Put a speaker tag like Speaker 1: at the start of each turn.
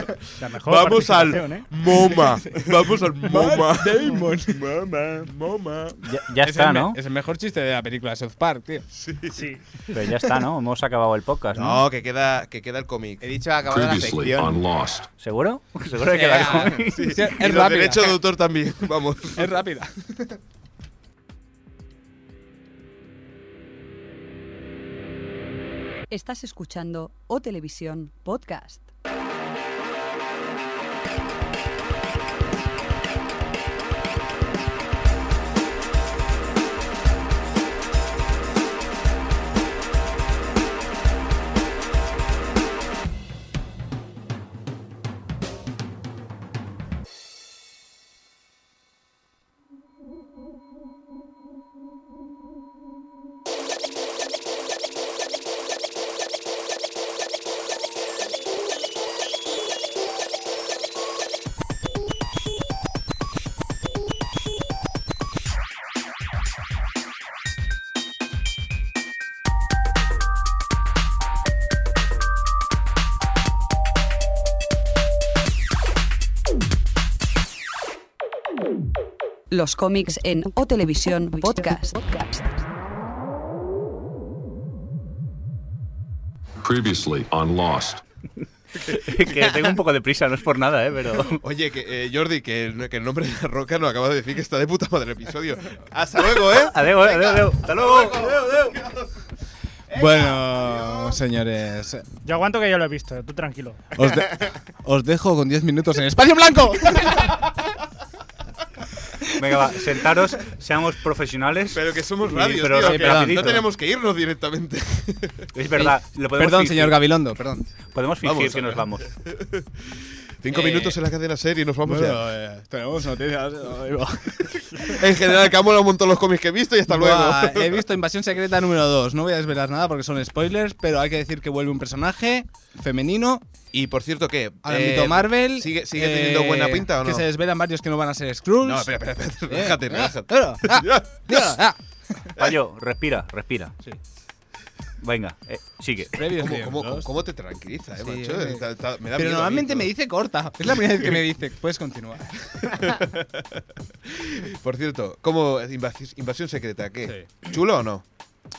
Speaker 1: La mejor
Speaker 2: Vamos
Speaker 1: participación, ¿eh?
Speaker 2: al MoMA. Vamos al MoMA.
Speaker 3: Matt Damon. Mama, mama.
Speaker 4: Ya, ya está,
Speaker 3: el me-
Speaker 4: ¿no?
Speaker 3: Es el mejor chiste de la película de South Park, tío.
Speaker 1: Sí.
Speaker 4: Pero ya está, ¿no? Hemos acabado el podcast, ¿no?
Speaker 2: No, que queda, que queda el cómic.
Speaker 5: He dicho acabado la
Speaker 6: Previously on
Speaker 5: sección.
Speaker 6: Lost.
Speaker 4: ¿Seguro? ¿Seguro de que la coméis?
Speaker 3: Sí,
Speaker 2: Y
Speaker 3: es
Speaker 2: los
Speaker 3: rápida.
Speaker 2: derechos de autor también. Vamos.
Speaker 3: Es rápida.
Speaker 7: Estás escuchando O Televisión Podcast. Los cómics en O Televisión Podcast.
Speaker 6: Previously on Lost.
Speaker 4: que tengo un poco de prisa, no es por nada, ¿eh? Pero...
Speaker 2: Oye, que, eh, Jordi, que, el- que el nombre de la roca nos acaba de decir que está de puta madre el episodio. Hasta luego, ¿eh?
Speaker 4: Adeu, eh, adeu, adeu. Hasta luego.
Speaker 3: Bueno, señores.
Speaker 1: Yo aguanto que yo lo he visto, tú tranquilo.
Speaker 3: Os, de- os dejo con 10 minutos en Espacio Blanco.
Speaker 4: Venga, va, sentaros, seamos profesionales.
Speaker 2: Pero que somos
Speaker 4: Sí,
Speaker 2: radio,
Speaker 4: pero
Speaker 2: tío,
Speaker 4: sí,
Speaker 2: que
Speaker 4: pero
Speaker 2: no
Speaker 4: rapidito.
Speaker 2: tenemos que irnos directamente.
Speaker 4: Es verdad, lo podemos
Speaker 3: Perdón,
Speaker 4: fingir.
Speaker 3: señor Gabilondo, perdón.
Speaker 4: Podemos fingir
Speaker 2: Vamos,
Speaker 4: que nos vamos.
Speaker 2: Cinco
Speaker 3: Eh,
Speaker 2: minutos en la cadena serie y nos vamos ya.
Speaker 3: tenemos noticias. eh,
Speaker 2: En general, que amo un montón los cómics que he visto y hasta luego.
Speaker 3: he visto Invasión Secreta número 2. No voy a desvelar nada porque son spoilers, pero hay que decir que vuelve un personaje femenino
Speaker 2: Y por cierto, que.
Speaker 3: al
Speaker 2: eh,
Speaker 3: ámbito Marvel.
Speaker 2: ¿Sigue, sigue teniendo
Speaker 3: eh,
Speaker 2: buena pinta o no?
Speaker 3: Que se desvelan varios que no van a ser Skrulls.
Speaker 2: No, espera, espera, espera.
Speaker 3: Eh,
Speaker 2: Relájate,
Speaker 3: ah,
Speaker 2: relájate.
Speaker 3: claro, ah, tío, ah.
Speaker 4: Payo, respira, respira. Venga, eh, sigue.
Speaker 3: Previos
Speaker 2: ¿Cómo,
Speaker 3: de
Speaker 2: cómo-
Speaker 3: Dios.
Speaker 2: cómo te tranquiliza, eh,
Speaker 3: Sí,
Speaker 2: macho?
Speaker 3: eh.
Speaker 2: Está- está- me da miedo a
Speaker 3: Pero
Speaker 2: mí
Speaker 3: normalmente
Speaker 2: todo.
Speaker 3: me dice corta. Es la primera vez que me dice, puedes continuar.
Speaker 2: Por cierto, ¿cómo invasi- invasión secreta? ¿Qué? ¿Chulo o no?